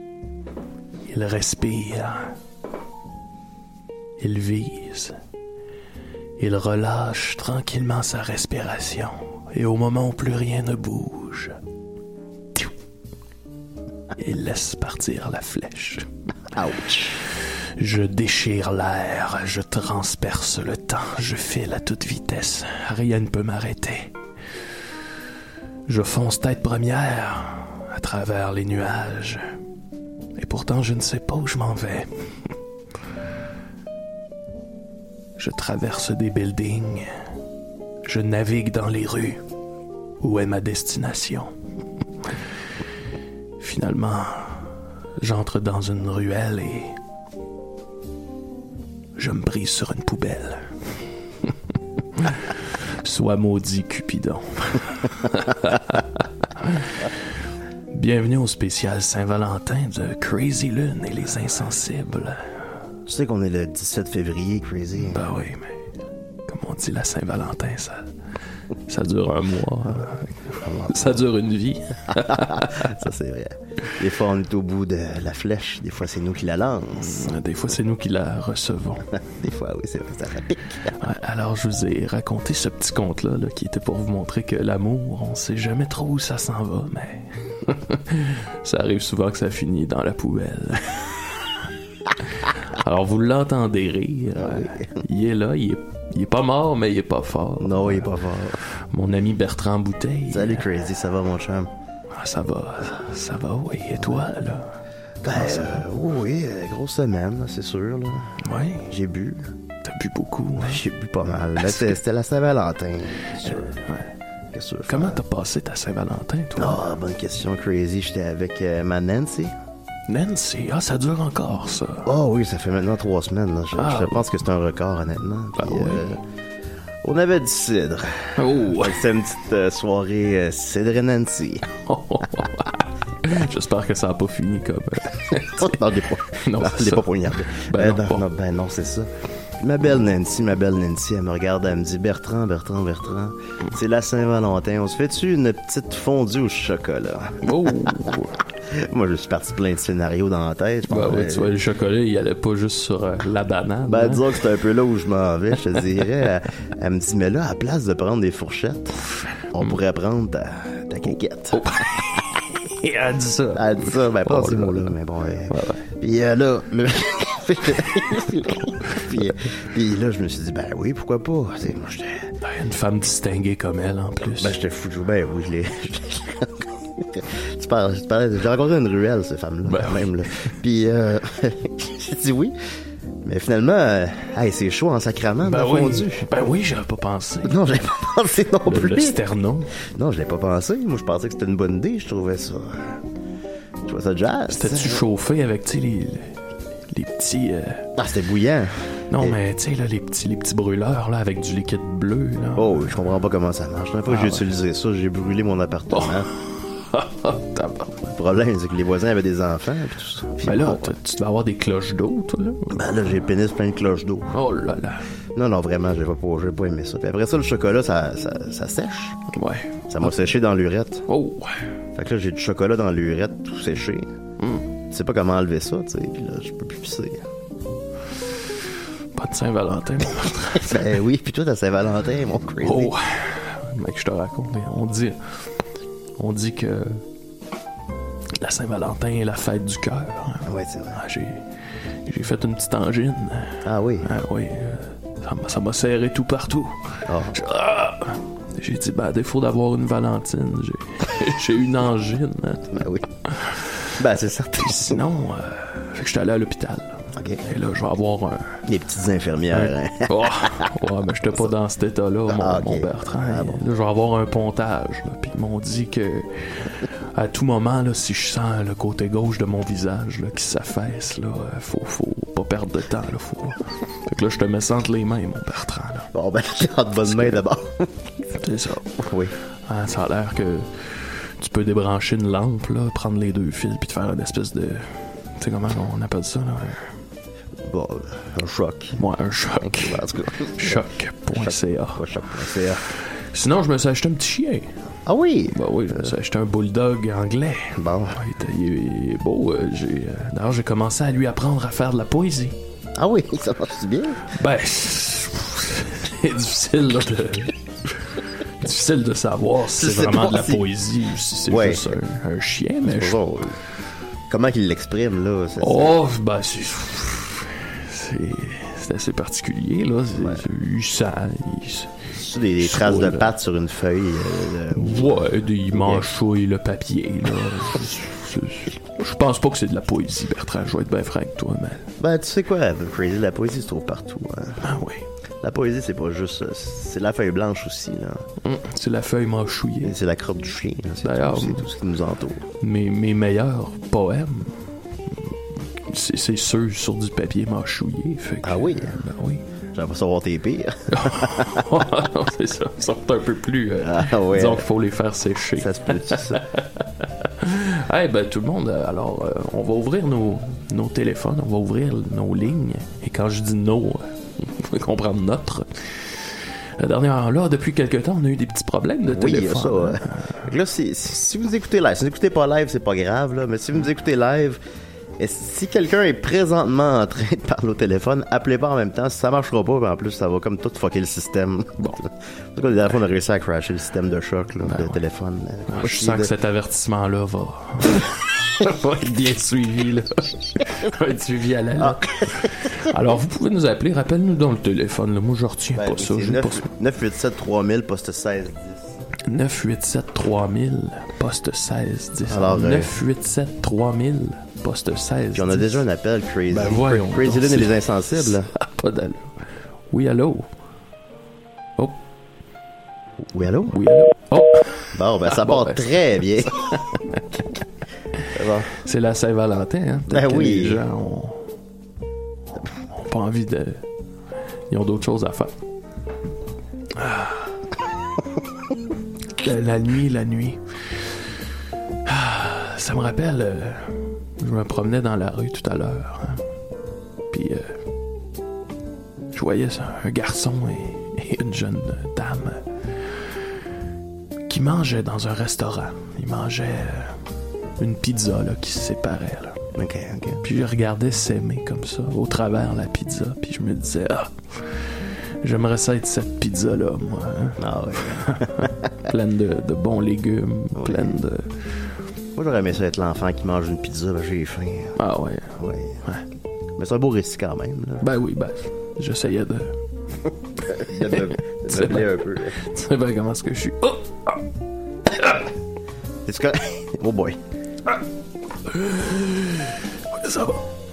Il respire. Il vise. Il relâche tranquillement sa respiration. Et au moment où plus rien ne bouge, tiou, il laisse partir la flèche. Ouch. Je déchire l'air, je transperce le temps, je file à toute vitesse. Rien ne peut m'arrêter. Je fonce tête première à travers les nuages. Et pourtant, je ne sais pas où je m'en vais. Je traverse des buildings. Je navigue dans les rues. Où est ma destination? Finalement, j'entre dans une ruelle et je me brise sur une poubelle. Sois maudit, Cupidon. Bienvenue au spécial Saint-Valentin de Crazy Lune et les Insensibles. Tu sais qu'on est le 17 février, crazy. Ben oui, mais comme on dit, la Saint-Valentin, ça, ça dure un mois. Ah, ça dure une vie. Ça, c'est vrai. Des fois, on est au bout de la flèche. Des fois, c'est nous qui la lance. Des fois, c'est nous qui la recevons. Des fois, oui, c'est vrai, ça la pique. Ouais, alors, je vous ai raconté ce petit conte-là là, qui était pour vous montrer que l'amour, on sait jamais trop où ça s'en va, mais ça arrive souvent que ça finit dans la poubelle. Alors, vous l'entendez rire. Ah Euh, Il est là, il est, il est pas mort, mais il est pas fort. Non, il est pas fort. Mon ami Bertrand Bouteille. Salut, crazy. Ça va, mon chum? Ah, ça va, ça va, oui. Et toi, là? Ben, Ah, euh, oui, euh, grosse semaine, là, c'est sûr. Là. Oui, J'ai bu. t'as bu beaucoup. hein? J'ai bu pas mal. Là, c'était c'était la Saint-Valentin. c'est sûr. Euh, Ouais. Qu'est-ce que tu veux Comment faire? t'as passé ta Saint-Valentin, toi? Ah, bonne question, crazy. J'étais avec euh, ma Nancy. Nancy, ah, ça dure encore, ça. Oh oui, ça fait maintenant trois semaines. là. Je, Ah, je oui. Ah pense que c'est un record, honnêtement. Puis, euh, oui. on avait du cidre. Oh! C'était une petite euh, soirée euh, cidre et Nancy. J'espère que ça a pas fini comme... euh, non, je l'ai pas. Non, Non, c'est je l'ai ça. pas poignardé. Ben Euh, non, non, pas. non, ben non, c'est ça. Ma belle Nancy, ma belle Nancy, elle me regarde, elle me dit Bertrand, Bertrand, Bertrand, c'est la Saint-Valentin, on se fait-tu une petite fondue au chocolat Oh! Moi, je suis parti plein de scénarios dans la tête. bah Euh, ouais, tu vois, le chocolat, il allait pas juste sur euh, la banane. Ben, hein. disons que c'est un peu là où je m'en vais, je te dirais. Elle, elle me dit, mais là, à la place de prendre des fourchettes, on Hmm. pourrait prendre ta, ta quinquette. Oh. Elle a dit ça. Elle dit ça, ben, pas Oh ces là mots-là, là. mais bon. euh, ouais. Puis euh, là, le- puis, euh, puis là, je me suis dit, ben oui, pourquoi pas? Tu sais, moi, j'étais Ben, une femme distinguée comme elle, en plus. ben, j'étais fou, de- ben oui, je l'ai. tu parles, tu parles, j'ai rencontré une ruelle, cette femme-là, Ben quand oui. même, là. Puis, euh, j'ai dit oui. Mais finalement, euh, hey, c'est chaud en sacrament, ben dans le fondu. oui, ben oui, j'avais pas pensé. Non, j'avais pas pensé non Le, plus. le sternum. Non, je l'ai pas pensé. Moi, je pensais que c'était une bonne idée. Je trouvais ça. Je trouvais ça jazz. T'as-tu chauffé avec, tu sais, les, les- les petits... euh, Ah, c'était bouillant. Non, Et- mais tu sais, là, les petits, les petits brûleurs, là, avec du liquide bleu, là. Oh, je comprends pas comment ça marche. La première fois que Ah, j'ai ouais. Oh. utilisé ça, j'ai brûlé mon appartement. Le problème, c'est que les voisins avaient des enfants. Puis tout ça. Puis Mais Ben là, bon, t'as- tu devais avoir des cloches d'eau, toi, là. ben là, j'ai le pénis plein de cloches d'eau. Oh là là. Non, non, vraiment, j'ai pas, j'ai pas aimé ça. Puis après ça, le chocolat, ça, ça, ça sèche. Ouais. Ça m'a séché dans l'urette. Oh. Fait que là, j'ai du chocolat dans l'urette tout séché. Hmm. Tu sais pas comment enlever ça, tu sais. Puis là, je peux plus pisser. Pas de Saint-Valentin, mon Bertrand. ben oui, puis toi, t'as Saint-Valentin, mon crazy. Oh. Mec, je te raconte. On dit... On dit que... La Saint-Valentin est la fête du cœur. Ouais, c'est vrai. Ah, j'ai... J'ai fait une petite angine. Ah oui. Ah oui. euh, ça m'a- Ça m'a serré tout partout. Ah. Ah! J'ai dit, ben, à défaut d'avoir une Valentine, j'ai, j'ai une angine. Ben oui. Ben, c'est certain. Puis sinon, euh, fait que je suis allé à l'hôpital. OK. Et là, je vais avoir un. Les petites infirmières, hein. Oh, ouais, mais j'étais pas dans cet état-là, mon, Ah, ok. mon Bertrand. Ah, bon. Là, je vais avoir un pontage. là. Puis ils m'ont dit que, à tout moment, là, si je sens le côté gauche de mon visage là, qui s'affaisse, là, euh, faut, faut pas perdre de temps. Là, faut... Fait que là, je te mets entre les mains, mon Bertrand. Là. Bon, ben, en bonne main d'abord. C'est ça. Oui. Ah, ça a l'air que tu peux débrancher une lampe, là, prendre les deux fils, puis te faire une espèce de. Tu sais comment on appelle ça, là un- Bon, un choc. Moi, un choc. En tout cas. Choc.ca. Pas choc. c'est, euh, Sinon, je me suis acheté un petit chien. Ah oui! Bah oui, je me suis acheté un bulldog anglais. Bon. Ouais, il était- il est beau. euh, j'ai, euh, D'ailleurs, j'ai commencé à lui apprendre à faire de la poésie. Ah oui, ça marche bien. Ben, c'est difficile, là, de. Difficile de savoir si Je c'est sais vraiment pas de la si- poésie ou si c'est Ouais. juste un, un chien, mais je Bon, euh, comment qu'il l'exprime, là? c'est- Oh, bah c'est. C'est c'est assez particulier, là. C'est- c'est- Il sent. il se- C'est des, des traces de Soit, là. pattes sur une feuille. euh, de- Ouais, il manchouille le papier, là. Je- je- Je pense pas que c'est de la poésie, Bertrand. Je vais être bien franc avec toi, mais. Ben, tu sais quoi, Crazy, la poésie se trouve partout. hein. Ah oui. La poésie, c'est pas juste. euh, C'est la feuille blanche aussi, là. Mm, C'est la feuille Et manchouillée. C'est la crotte du chien. hein, C'est D'ailleurs, tout, c'est tout ce qui nous entoure. Mes, mes meilleurs poèmes, c'est c'est ceux sur du papier manchouillé. fait que- Ah oui? Ben oui. J'ai l'impression d'avoir tes pires. c'est ça. Ils sont un peu plus. euh, Ah ouais. Disons qu'il faut les faire sécher. Ça se peut, ça. Eh ben tout le monde, euh, alors euh, on va ouvrir nos, nos téléphones, on va ouvrir nos lignes. Et quand je dis nos, euh, vous pouvez comprendre notre. La dernière heure là, depuis quelque temps, on a eu des petits problèmes de Oui, il y a téléphone. hein. ça. hein. ouais. Fait que Là, si, si- si vous nous écoutez live, si vous nous écoutez pas live, c'est pas grave, là, mais si vous nous écoutez live, et si quelqu'un est présentement en train de parler au téléphone, appelez pas en même temps, ça marchera pas, puis en plus, ça va comme tout fucker le système. Bon. Ben En tout cas, la dernière fois, on a réussi à crasher le système de choc, là, de ouais. téléphone. Ah, Je sens que cet avertissement-là va... va être bien suivi, là. va être suivi à la Ah, lettre. Alors, vous pouvez nous appeler, rappelle-nous dans le téléphone, là. Moi, je retiens Ben, pas ça, c'est je joue 9 pas ça. 987 3000 poste 16 987 3000 poste 16 10. Alors, euh, 987 3000 poste 16 Puis on a 10. déjà un appel, Crazy. Ben voyons Crazy donc, Lune et c'est- les insensibles. là. Ça a pas d'allure. Oui, allô? Oui, allô? Oui, allô? Oh! Bon, ben ça bon, part ben. très bien. bon. C'est la Saint-Valentin, hein? Peut-être Ben que oui. Les gens ont... ont pas envie de... Ils ont d'autres choses à faire. Ah. la, la nuit, la nuit. Ah, ça me rappelle... euh, je me promenais dans la rue tout à l'heure. hein. Puis... euh, Je voyais ça, un garçon et, et une jeune dame qui mangeaient dans un restaurant. Ils mangeaient euh, une pizza là, qui se séparait. là. Ok, ok. Puis je regardais s'aimer comme ça, au travers la pizza. Puis je me disais, ah, j'aimerais ça être cette pizza-là, moi. hein. Ah ouais. Pleine de, de bons légumes, Ouais. pleine de. Moi, j'aurais aimé ça être l'enfant qui mange une pizza, ben j'ai faim. Ah ouais. Ouais. Mais c'est un beau récit quand même, là. Ben oui, ben, j'essayais de. De me- C'est de me plaire un peu. Tu sais bien comment est-ce que je suis. Oh! Est-ce que... Oh boy. Ça va.